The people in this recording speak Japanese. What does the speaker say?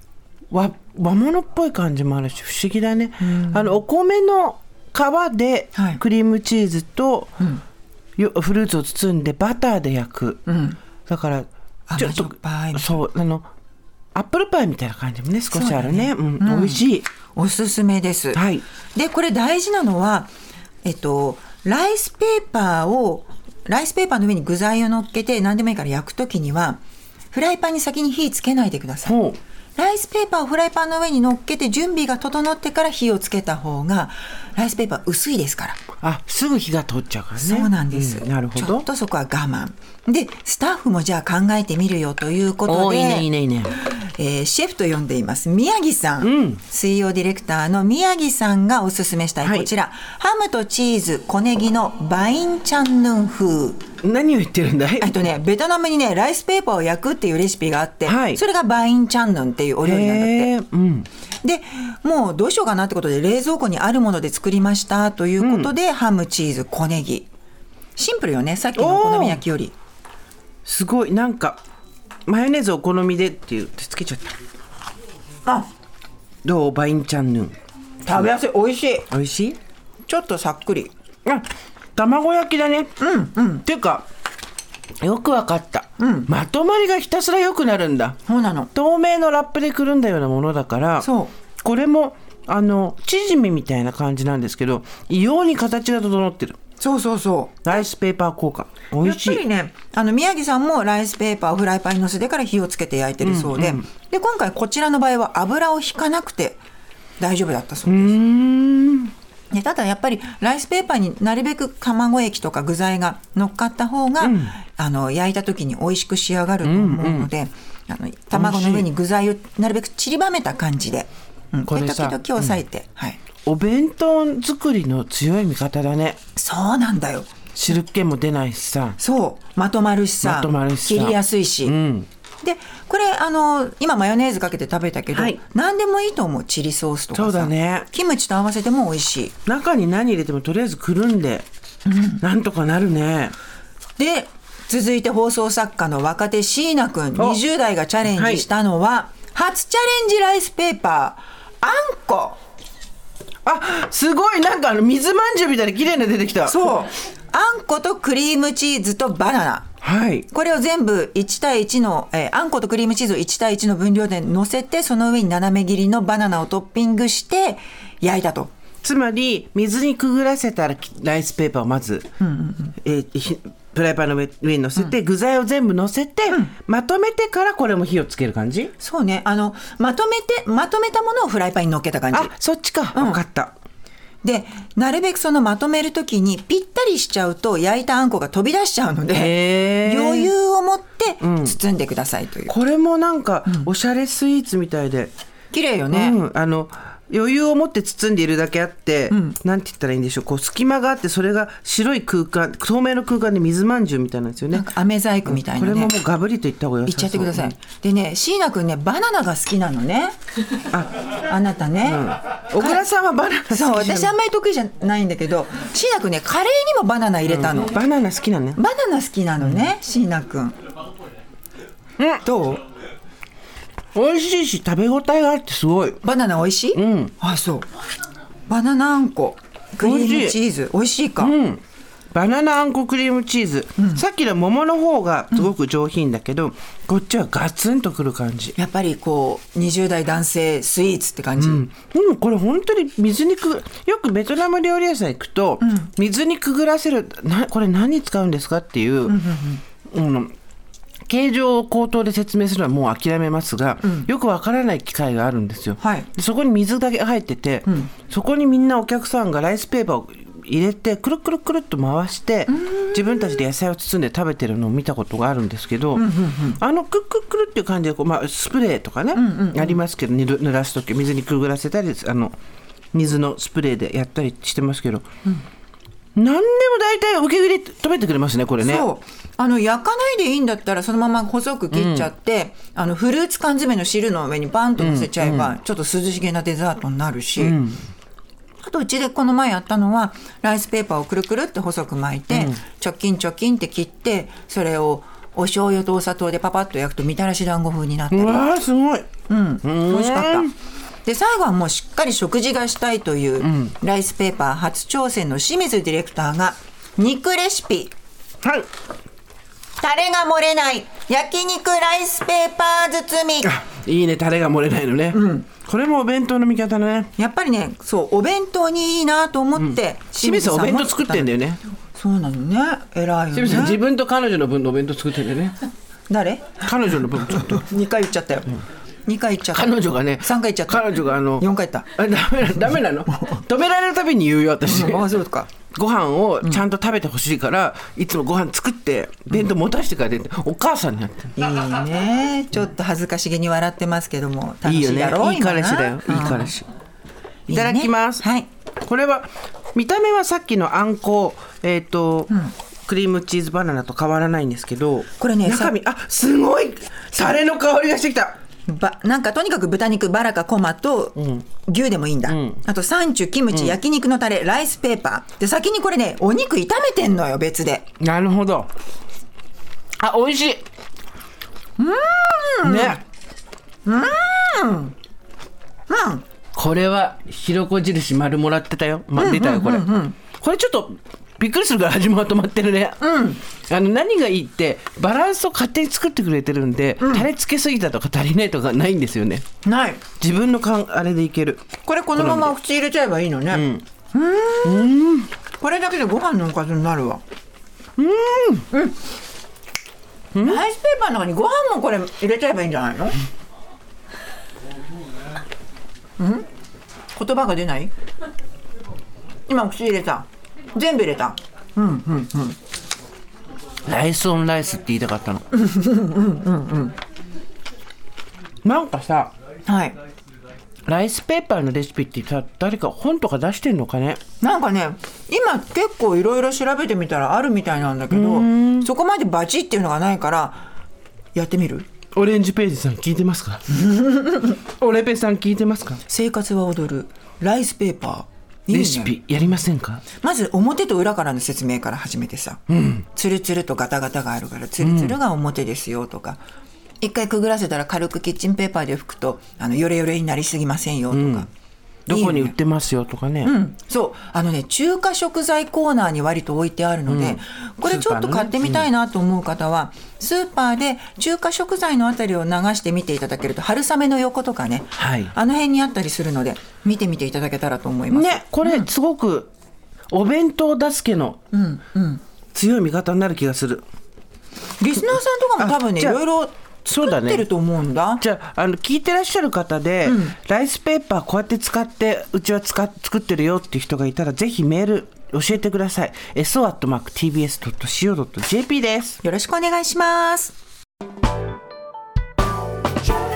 和和物っぽい感じもあるし不思議だね、あのお米の皮ではいクリームチーズと、よフルーツを包んでバターで焼く、んだからちょ甘っじょっとぱいそうあのアップルパイみたいな感じもね少しあるねうそうだん、美味しいおすすめです。はいでこれ大事なのは、えっと、ライスペーパーをライスペーパーの上に具材を乗っけて何でもいいから焼くときにはフライパンに先に火つけないでください。ほうライスペーパーをフライパンの上に乗っけて準備が整ってから火をつけた方がライスペーパー薄いですから。あすぐ火が通っちゃうからねそうなんです、うなるほちょどっとそこは我慢でスタッフもじゃあ考えてみるよということおーでいいねいいねいいねえーシェフと呼んでいます宮城さん、水曜ディレクターの宮城さんがおすすめしたい、はいこちらハムとチーズ小ネギのバインチャンヌン風何を言ってるんだいえっとねベトナムにねライスペーパーを焼くっていうレシピがあって、はいそれがバインチャンヌンっていうお料理なんだってへーうんでもうどうしようかなってことで冷蔵庫にあるもので作りましたということで、ハムチーズ小ネギシンプルよねさっきのお好み焼きよりすごいなんかマヨネーズお好みでっていうつけちゃったあどうバインチャンヌン食べやすい美味しい美味しいちょっとさっくりあ卵焼きだねうんうんていうかよくわかった、まとまりがひたすら良くなるんだそうなの透明のラップでくるんだようなものだからそうこれもあの縮みみたいな感じなんですけど異様に形が整ってるそうそうそうライスペーパー効果美やっ味しぱりいねあの宮城さんもライスペーパーをフライパンに乗せてから火をつけて焼いてるそうで,、で今回こちらの場合は油を引かなくて大丈夫だったそうです。でただやっぱりライスペーパーになるべく卵液とか具材が乗っかった方が、あの焼いた時に美味しく仕上がると思うので、あの卵の上に具材をなるべく散りばめた感じで、うん、これで時さ々押さえて、はい、お弁当作りの強い味方だねそうなんだよ汁気も出ないしさそうまとまるしさまとまるしさ切りやすいし、うんでこれあの今マヨネーズかけて食べたけど、はい何でもいいと思うチリソースとかさそうだねキムチと合わせても美味しい中に何入れてもとりあえずくるんで、なんとかなるねで続いて放送作家の若手椎名くん20代がチャレンジしたのは、初チャレンジライスペーパーあんこあすごいなんかあの水まんじゅうみたいに綺麗なの出てきたそうあんことクリームチーズとバナナはいこれを全部1対1の、えーあんことクリームチーズを1対1の分量で乗せてその上に斜め切りのバナナをトッピングして焼いたと。つまり水にくぐらせたらきライスペーパーをまず、えーひフライパンの上上に乗せて、具材を全部乗せて、まとめてからこれも火をつける感じそうね。あの、まとめて、まとめたものをフライパンに乗っけた感じ。あそっちか、分かったで、なるべくそのまとめるときにぴったりしちゃうと焼いたあんこが飛び出しちゃうのへで、ー余裕を持って包んでくださいという。これもなんかおしゃれスイーツみたいで、綺麗よね。うん、あの余裕を持って包んでいるだけあって、なんて言ったらいいんでしょうこう隙間があってそれが白い空間透明の空間で水まんじゅうみたいなんですよなねんか飴細工みたいこなれね。ももうガブリといった方がよいさっそうちゃってください。でね、椎名くんね、バナナが好きなのね。あなたね。小倉さんはバナナ好きじゃそう、ん私あんまり得意じゃないんだけど、椎名くんね、カレーにもバナナ入れたの。バナナ好きなのねバナナ好きなのね、椎名くん。どう美味しいし食べ応えがあってすごいバナナ美味しい、んあ、そう。バナナあんこ、クリームチーズ、美味しいか。うんバナナあんこクリームチーズ、さっきの桃の方がすごく上品だけど、こっちはガツンとくる感じやっぱりこう、20代男性スイーツって感じ。でもこれ本当に水にくよくベトナム料理屋さん行くと、水にくぐらせるなこれ何に使うんですかっていう、うん形状を口頭で説明するのはもう諦めますが、よくわからない機会があるんですよ、はいでそこに水だけ入ってて、そこにみんなお客さんがライスペーパーを入れてくるくるくるっと回して自分たちで野菜を包んで食べてるのを見たことがあるんですけど、あのくるくるくるっていう感じでこう、まあ、スプレーとかね、ありますけどぬる濡らす時水にくぐらせたりあの水のスプレーでやったりしてますけど、何でも大体受け入れ止めてくれますねこれね。そうあの焼かないでいいんだったらそのまま細く切っちゃって、あのフルーツ缶詰の汁の上にバンと乗せちゃえば、ちょっと涼しげなデザートになるし、あとうちでこの前やったのはライスペーパーをくるくるって細く巻いて、チョキンチョキンって切ってそれをお醤油とお砂糖でパパッと焼くとみたらし団子風になったうりわーすごいうん、美味しかった。で最後はもうしっかり食事がしたいという、ライスペーパー初挑戦の清水ディレクターが肉レシピはいタレが漏れない焼肉ライスペーパー包みあいいねタレが漏れないのね、これもお弁当の味方だねやっぱりねそうお弁当にいいなと思って、清水さんお弁当作ってんだよよねそうなのね偉い清水さんよ自ね分と彼女の分のお弁当作ってんだよね誰彼女の分ちょっと二回言っちゃったよ、二回言っちゃった彼女がね三回言っちゃった彼女があの四回言っあダメなダメなの止められるたびに言うよ私、た、うん、あそうかご飯をちゃんと食べてほしいから、いつもご飯作って弁当持たせてから出て、お母さんになってるいいねちょっと恥ずかしげに笑ってますけども楽いいしよいねだろういい彼氏だよい今いな彼氏うんいただきますいいねはいこれは見た目はさっきのあんこえっ、と、クリームチーズバナナと変わらないんですけどこれね中身あすごいタレの香りがしてきたばなんかとにかく豚肉バラかコマと牛でもいいんだ、あとサンチュキムチ、焼肉のタレライスペーパーで先にこれねお肉炒めてんのよ別でなるほどあ美味しいうんねうんこれはひろこ印丸もらってたよ、ま、出たよこれ、これちょっとびっくりするから味もまとまってるね、あの何がいいってバランスを勝手に作ってくれてるんで、タレつけすぎたとか足りないとかないんですよねない自分のかんあれでいけるこれこのままお口入れちゃえばいいのねうんんこれだけでご飯のおかずになるわうんうんライスペーパーの中にご飯もこれ入れちゃえばいいんじゃないのうん言葉が出ない今お口入れた全部入れたライスオンライスって言いたかったのなんかさはいライスペーパーのレシピってさ誰か本とか出してんのかねなんかね今結構いろいろ調べてみたらあるみたいなんだけどそこまでバチっていうのがないからやってみるオレンジページさん聞いてます かオレペさん聞いてますか生活は踊るライスペーパーいいねレシピやりませんかまず表と裏からの説明から始めてさ、ツルツルとガタガタがあるからツルツルが表ですよとか、一回くぐらせたら軽くキッチンペーパーで拭くとあのヨレヨレになりすぎませんよとか、どこに売っいいよねてますよとかねうんそうあのね中華食材コーナーに割と置いてあるので、これちょっと買ってみたいなと思う方はスーパーで中華食材のあたりを流して見ていただけると春雨の横とかね、はいあの辺にあったりするので見てみていただけたらと思います。ねこれすごくお弁当出すけの強い味方になる気がするリスナーさんとかも多分ねいあじゃあろいろそう作だっねてると思うんだじゃああの聞いてらっしゃる方で、ライスペーパーこうやって使ってうちは使っ作ってるよっていう人がいたらぜひメール教えてください s o t m a c t b s c o j p ですよろしくお願いします